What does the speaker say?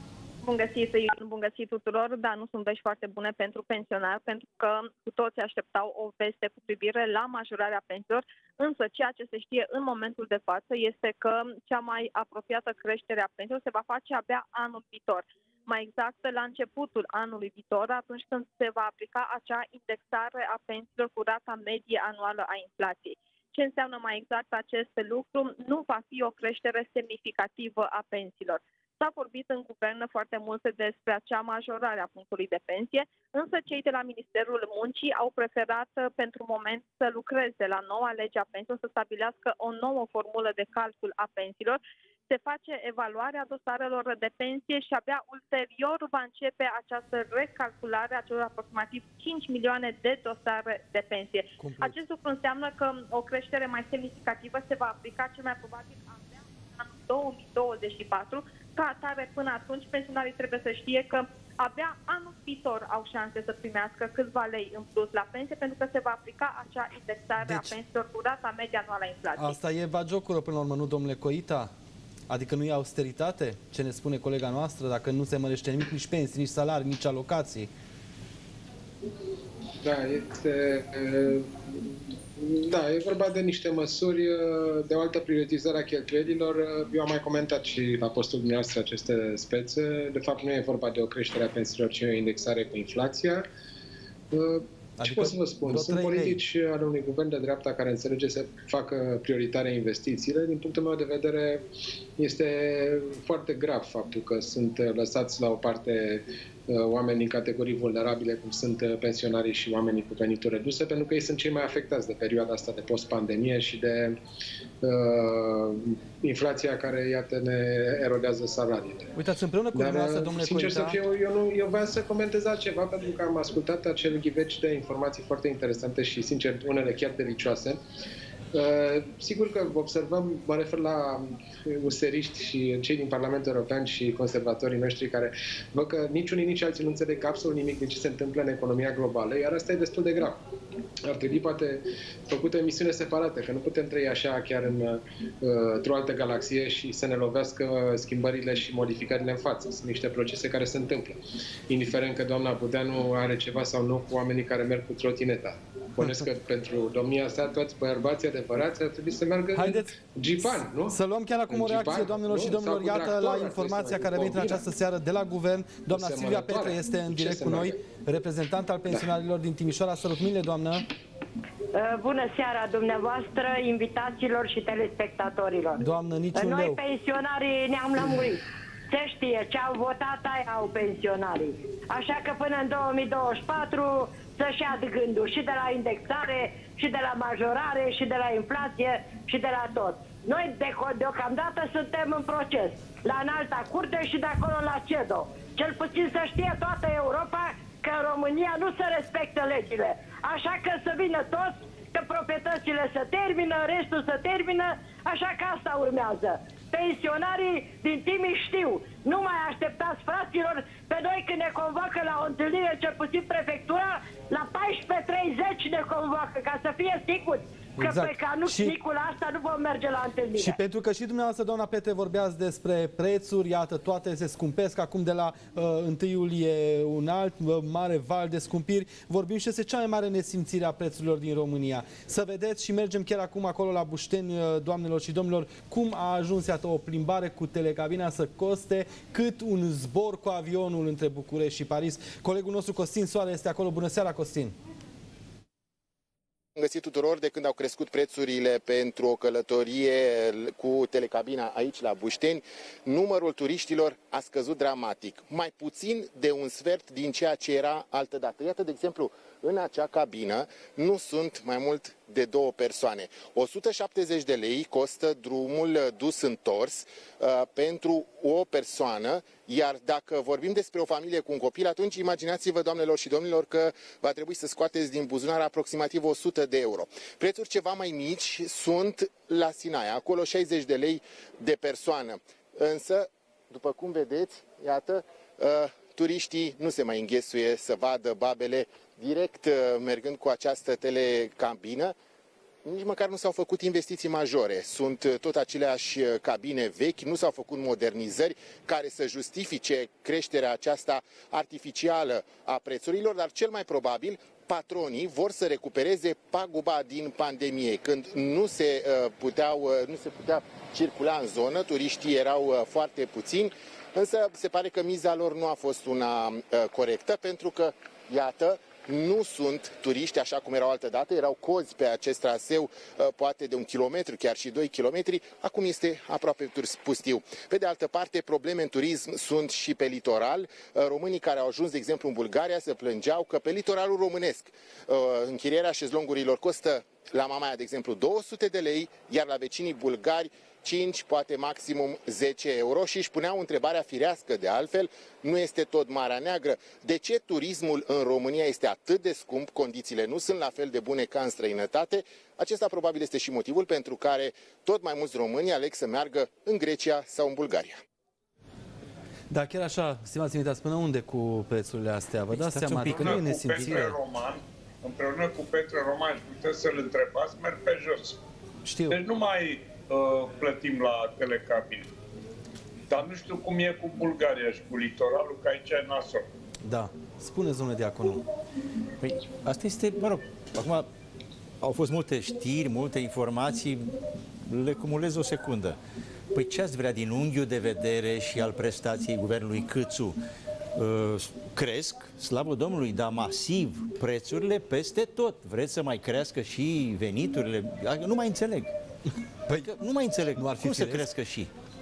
Bun găsit, eu bun găsit tuturor, dar nu sunt vești foarte bune pentru pensionari, pentru că cu toți așteptau o veste cu privire la majorarea pensiilor, însă ceea ce se știe în momentul de față este că cea mai apropiată creștere a pensiilor se va face abia anul viitor. Mai exact, la începutul anului viitor, atunci când se va aplica acea indexare a pensiilor cu rata medie anuală a inflației. Ce înseamnă mai exact acest lucru? Nu va fi o creștere semnificativă a pensiilor. S-a vorbit în guvern foarte mult despre acea majorare a punctului de pensie, însă cei de la Ministerul Muncii au preferat uh, pentru moment să lucreze la noua lege a pensiilor, să stabilească o nouă formulă de calcul a pensiilor. Se face evaluarea dosarelor de pensie și abia ulterior va începe această recalculare a celor aproximativ 5 milioane de dosare de pensie. Complet. Acest lucru înseamnă că o creștere mai semnificativă se va aplica cel mai probabil abia în anul 2024, ca atare, până atunci, pensionarii trebuie să știe că abia anul viitor au șanse să primească câțiva lei în plus la pensie, pentru că se va aplica acea indexare deci, a pensiilor cu rata media anuală a inflației. Asta e bagiocură până la urmă, nu, domnule Coita? Adică nu e austeritate? Ce ne spune colega noastră? Dacă nu se mărește nimic, nici pensii, nici salarii, nici alocații. Da, este da, e vorba de niște măsuri de o altă prioritizare a cheltuielilor. Eu am mai comentat și la postul dumneavoastră aceste spețe. De fapt, nu e vorba de o creștere a pensiilor, ci o indexare cu inflația. Adică Ce pot să vă spun? Sunt politici lei. ale unui guvern de dreapta care înțelege să facă prioritare investițiile. Din punctul meu de vedere, este foarte grav faptul că sunt lăsați la o parte Uh, oameni din categorii vulnerabile, cum sunt uh, pensionarii și oamenii cu venituri reduse, pentru că ei sunt cei mai afectați de perioada asta de post-pandemie și de uh, inflația care, iată, ne erodează salariile. Uitați, împreună cu dumneavoastră, uh, domnule Sincer Coita... să fiu, eu, nu, eu vreau să comentez ceva, pentru că am ascultat acel ghiveci de informații foarte interesante și, sincer, unele chiar delicioase. Uh, sigur că observăm, mă refer la useriști și cei din Parlamentul European și conservatorii noștri care văd că nici unii, nici alții nu înțeleg absolut nimic din ce se întâmplă în economia globală, iar asta e destul de grav. Ar trebui poate făcută emisiune separată, că nu putem trăi așa chiar în, uh, într-o altă galaxie și să ne lovească schimbările și modificările în față. Sunt niște procese care se întâmplă. Indiferent că doamna Budeanu are ceva sau nu cu oamenii care merg cu trotineta. Bănesc că pentru domnia sa toți bărbații adevărați ar trebui să meargă Haideți Gipan, nu? Să luăm chiar acum o reacție, doamnelor și domnilor. Iată la informația care venit în această seară de la guvern. Doamna Silvia Petre este în direct cu noi, reprezentant al pensionarilor din Timișoara. Sărut mâinile, doamnă. Uh, bună seara dumneavoastră, invitațiilor și telespectatorilor. Doamnă, niciun Noi leu. pensionarii ne-am lămurit. Se știe ce au votat, aia au pensionarii. Așa că până în 2024 să-și ia gândul și de la indexare, și de la majorare, și de la inflație, și de la tot. Noi de, deocamdată suntem în proces, la înalta curte și de acolo la CEDO. Cel puțin să știe toată Europa că în România nu se respectă legile. Așa că să vină toți, că proprietățile se termină, restul se termină, așa că asta urmează. Pensionarii din Timiș știu, nu mai așteptați fraților, pe noi când ne convoacă la o întâlnire, cel puțin prefectura, la 14.30 ne convoacă, ca să fie sigur Că exact. pe canul și, asta nu vom merge la întâlnire. Și pentru că și dumneavoastră, doamna Pete, vorbeați despre prețuri, iată, toate se scumpesc. Acum de la uh, 1 iulie un alt uh, mare val de scumpiri. Vorbim și este cea mai mare nesimțire a prețurilor din România. Să vedeți și mergem chiar acum acolo la Bușteni, uh, doamnelor și domnilor, cum a ajuns, iată, o plimbare cu telecabina să coste cât un zbor cu avionul între București și Paris. Colegul nostru Costin Soare este acolo. Bună seara, Costin! Am găsit tuturor de când au crescut prețurile pentru o călătorie cu telecabina aici la Bușteni, numărul turiștilor a scăzut dramatic. Mai puțin de un sfert din ceea ce era altădată. Iată, de exemplu, în acea cabină nu sunt mai mult de două persoane. 170 de lei costă drumul dus întors uh, pentru o persoană, iar dacă vorbim despre o familie cu un copil, atunci imaginați-vă, doamnelor și domnilor, că va trebui să scoateți din buzunar aproximativ 100 de euro. Prețuri ceva mai mici sunt la Sinaia, acolo 60 de lei de persoană. Însă, după cum vedeți, iată, uh, turiștii nu se mai înghesuie să vadă babele direct uh, mergând cu această telecabină, nici măcar nu s-au făcut investiții majore. Sunt uh, tot aceleași uh, cabine vechi, nu s-au făcut modernizări care să justifice creșterea aceasta artificială a prețurilor, dar cel mai probabil patronii vor să recupereze paguba din pandemie, când nu se, puteau, nu se putea circula în zonă, turiștii erau foarte puțini, însă se pare că miza lor nu a fost una corectă, pentru că, iată, nu sunt turiști așa cum erau altă dată, erau cozi pe acest traseu, uh, poate de un kilometru, chiar și doi kilometri, acum este aproape pustiu. Pe de altă parte, probleme în turism sunt și pe litoral. Uh, românii care au ajuns, de exemplu, în Bulgaria se plângeau că pe litoralul românesc uh, închirierea șezlongurilor costă la Mamaia, de exemplu, 200 de lei, iar la vecinii bulgari 5, poate maximum 10 euro și își puneau întrebarea firească de altfel, nu este tot Marea Neagră. De ce turismul în România este atât de scump, condițiile nu sunt la fel de bune ca în străinătate? Acesta probabil este și motivul pentru care tot mai mulți români aleg să meargă în Grecia sau în Bulgaria. Da, chiar așa, stimați invitați, până unde cu prețurile astea? Vă dați seama că nu e nesimțire? Roman, împreună cu Petre Roman, puteți să-l întrebați, merg pe jos. Știu. Deci nu mai uh, plătim la telecabine. Dar nu știu cum e cu Bulgaria și cu litoralul, că aici e nasol. Da. Spuneți, domnule Diaconu. Păi, asta este, mă rog, acum au fost multe știri, multe informații, le cumulez o secundă. Păi ce ați vrea din unghiul de vedere și al prestației guvernului Câțu? Uh, cresc, slavă Domnului, dar masiv prețurile peste tot. Vreți să mai crească și veniturile? Nu mai înțeleg. Păi, că nu mai înțeleg. Nu ar fi cum firesc? să crească și?